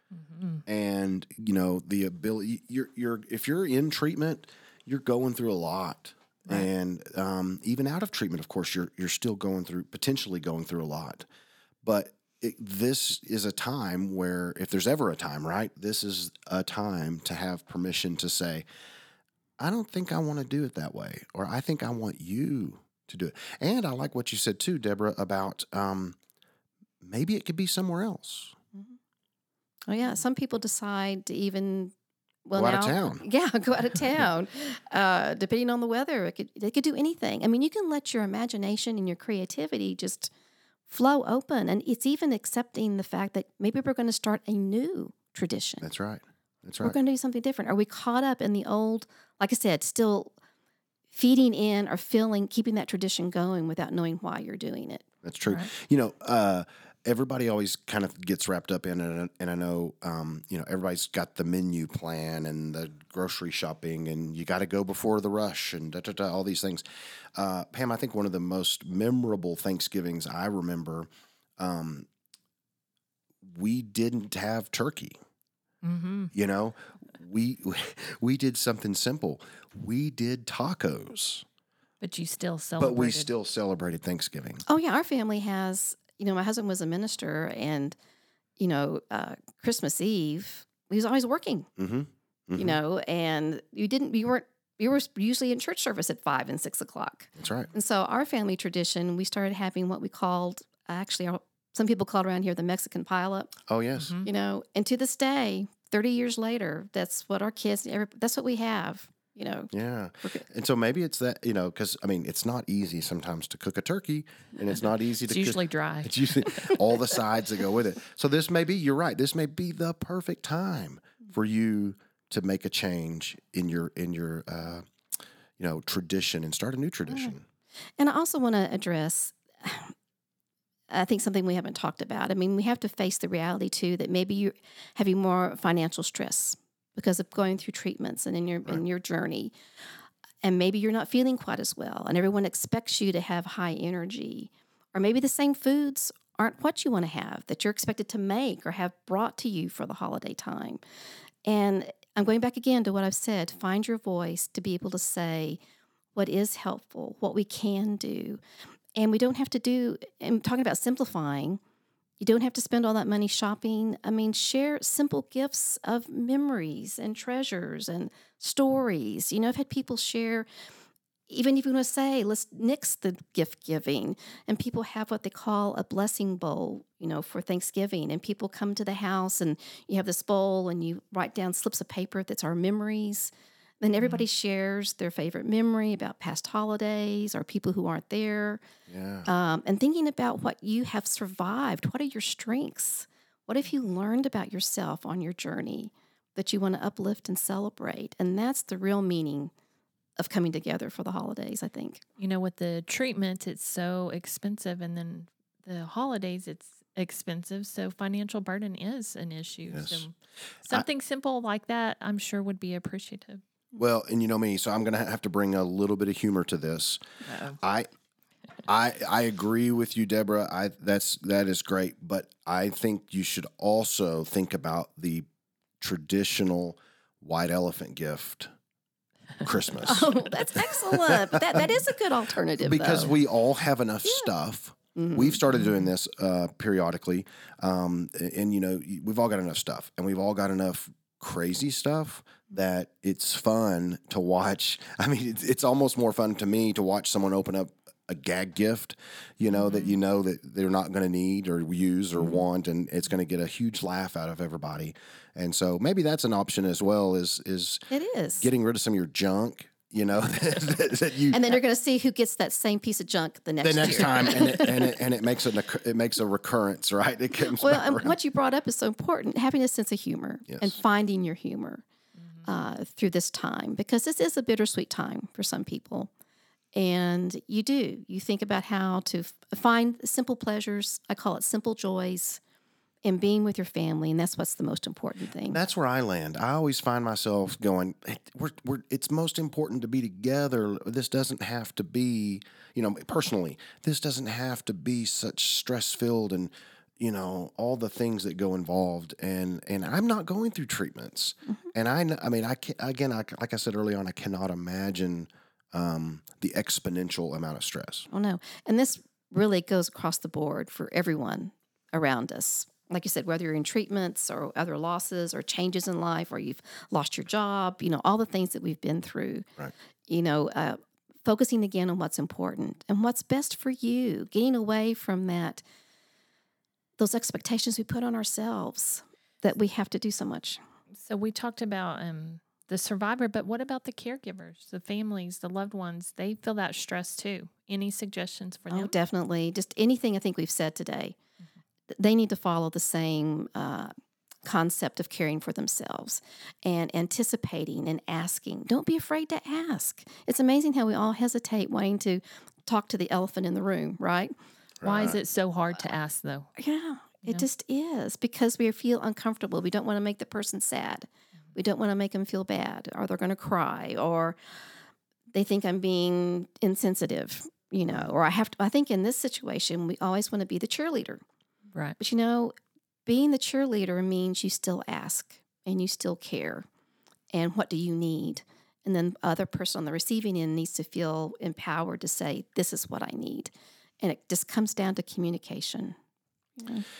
and you know the ability. You're you're if you're in treatment, you're going through a lot, and um, even out of treatment, of course, you're you're still going through potentially going through a lot, but. It, this is a time where, if there's ever a time, right? This is a time to have permission to say, I don't think I want to do it that way, or I think I want you to do it. And I like what you said too, Deborah, about um, maybe it could be somewhere else. Oh, yeah. Some people decide to even. Well, Go out now, of town. Yeah, go out of town. uh, depending on the weather, it could, they could do anything. I mean, you can let your imagination and your creativity just flow open. And it's even accepting the fact that maybe we're going to start a new tradition. That's right. That's right. We're going to do something different. Are we caught up in the old, like I said, still feeding in or feeling, keeping that tradition going without knowing why you're doing it? That's true. Right. You know, uh, everybody always kind of gets wrapped up in it, and I know, um, you know, everybody's got the menu plan and the grocery shopping, and you got to go before the rush, and da, da, da, all these things. Uh, Pam, I think one of the most memorable Thanksgivings I remember, um, we didn't have turkey. Mm-hmm. You know, we we did something simple. We did tacos, But you still celebrate. but we still celebrated Thanksgiving. Oh yeah, our family has. You know, my husband was a minister, and you know, uh, Christmas Eve he was always working. Mm-hmm. You know, and you didn't. You weren't. You were usually in church service at five and six o'clock. That's right. And so our family tradition, we started having what we called actually, our, some people called around here the Mexican pileup. Oh yes. Mhm. You know, and to this day, thirty years later, that's what our kids. That's what we have. You know, Yeah. And so maybe it's that, you know, because I mean, it's not easy sometimes to cook a turkey and it's not easy It's to cook. usually dry. It's usually all the sides that go with it. So this may be, you're right, this may be the perfect time for you to make a change in your, in your, uh, you know, tradition and start a new tradition. And I also want to address, I think something we haven't talked about. I mean, we have to face the reality too that maybe you're having more financial stress because of going through treatments and in your in your journey, and maybe you're not feeling quite as well, and everyone expects you to have high energy, or maybe the same foods aren't what you want to have that you're expected to make or have brought to you for the holiday time. And I'm going back again to what I've said find your voice to be able to say what is helpful, what we can do. And we don't have to do, I'm talking about simplifying. You don't have to spend all that money shopping. I mean, share simple gifts of memories and treasures and stories. You know, I've had people share, even if you want to say, let's nix the gift giving, and people have what they call a blessing bowl, you know, for Thanksgiving. And people come to the house and you have this bowl and you write down slips of paper that's our memories. Then everybody shares their favorite memory about past holidays or people who aren't there Yeah. um, and thinking about what you have survived. What are your strengths? What have you learned about yourself on your journey that you want to uplift and celebrate? And that's the real meaning of coming together for the holidays, I think. You know, with the treatment, it's so expensive, and then the holidays, it's expensive. So financial burden is an issue. Yes. So something simple like that, I'm sure, would be appreciative. Well, and you know me, so I'm going to have to bring a little bit of humor to this. I, I, I agree with you, Deborah. I that's that is great, but I think you should also think about the traditional white elephant gift, Christmas, Oh, that's excellent. that, that is a good alternative. because though. we all have enough stuff. Mhm. We've started doing this uh, periodically, um, and, and, you know we've all got enough stuff, and we've all got enough crazy stuff that it's fun to watch. I mean, it's, it's almost more fun to me to watch someone open up a gag gift, you know, that mm-hmm. you know that they're not going to need or use or mm-hmm. want, and it's going to get a huge laugh out of everybody. And so maybe that's an option as well. Is is It is. getting rid of some of your junk, you know, that, that you and then you're going to see who gets that same piece of junk the next the next year. time, and it, and it, and it makes it an it makes a recurrence, right? It comes Well, and around. what you brought up is so important having a sense of humor and finding your humor uh, through this time because this is a bittersweet time for some people. And you do, you think about how to f- find simple pleasures. I call it simple joys and being with your family. And that's what's the most important thing. That's where I land. I always find myself going, we're, we're, it's most important to be together. This doesn't have to be, you know, personally, this doesn't have to be such stress filled and, you know, all the things that go involved. And, and I'm not going through treatments. And I, I mean, I can, again, I, like I said early on, I cannot imagine um, the exponential amount of stress. Oh no. And this really goes across the board for everyone around us. Like you said, whether you're in treatments or other losses or changes in life or you've lost your job, you know, all the things that we've been through. Right. You know, uh, focusing again on what's important and what's best for you, getting away from that, those expectations we put on ourselves that we have to do so much. So we talked about um, the survivor, but what about the caregivers, the families, the loved ones? They feel that stress too. Any suggestions for them? Oh, definitely. Just anything I think we've said today. Th- They need to follow the same uh, concept of caring for themselves and anticipating and asking. Don't be afraid to ask. It's amazing how we all hesitate wanting to talk to the elephant in the room, right? Why is it so hard to ask though? Yeah, it Yeah. just is because we feel uncomfortable. We don't want to make the person sad. We don't want to make them feel bad, or they're going to cry, or they think I'm being insensitive, you know, or I have to. I think in this situation, we always want to be the cheerleader. Right. But you know, being the cheerleader means you still ask and you still care. And what do you need? And then other person on the receiving end needs to feel empowered to say, "This is what I need." And it just comes down to communication.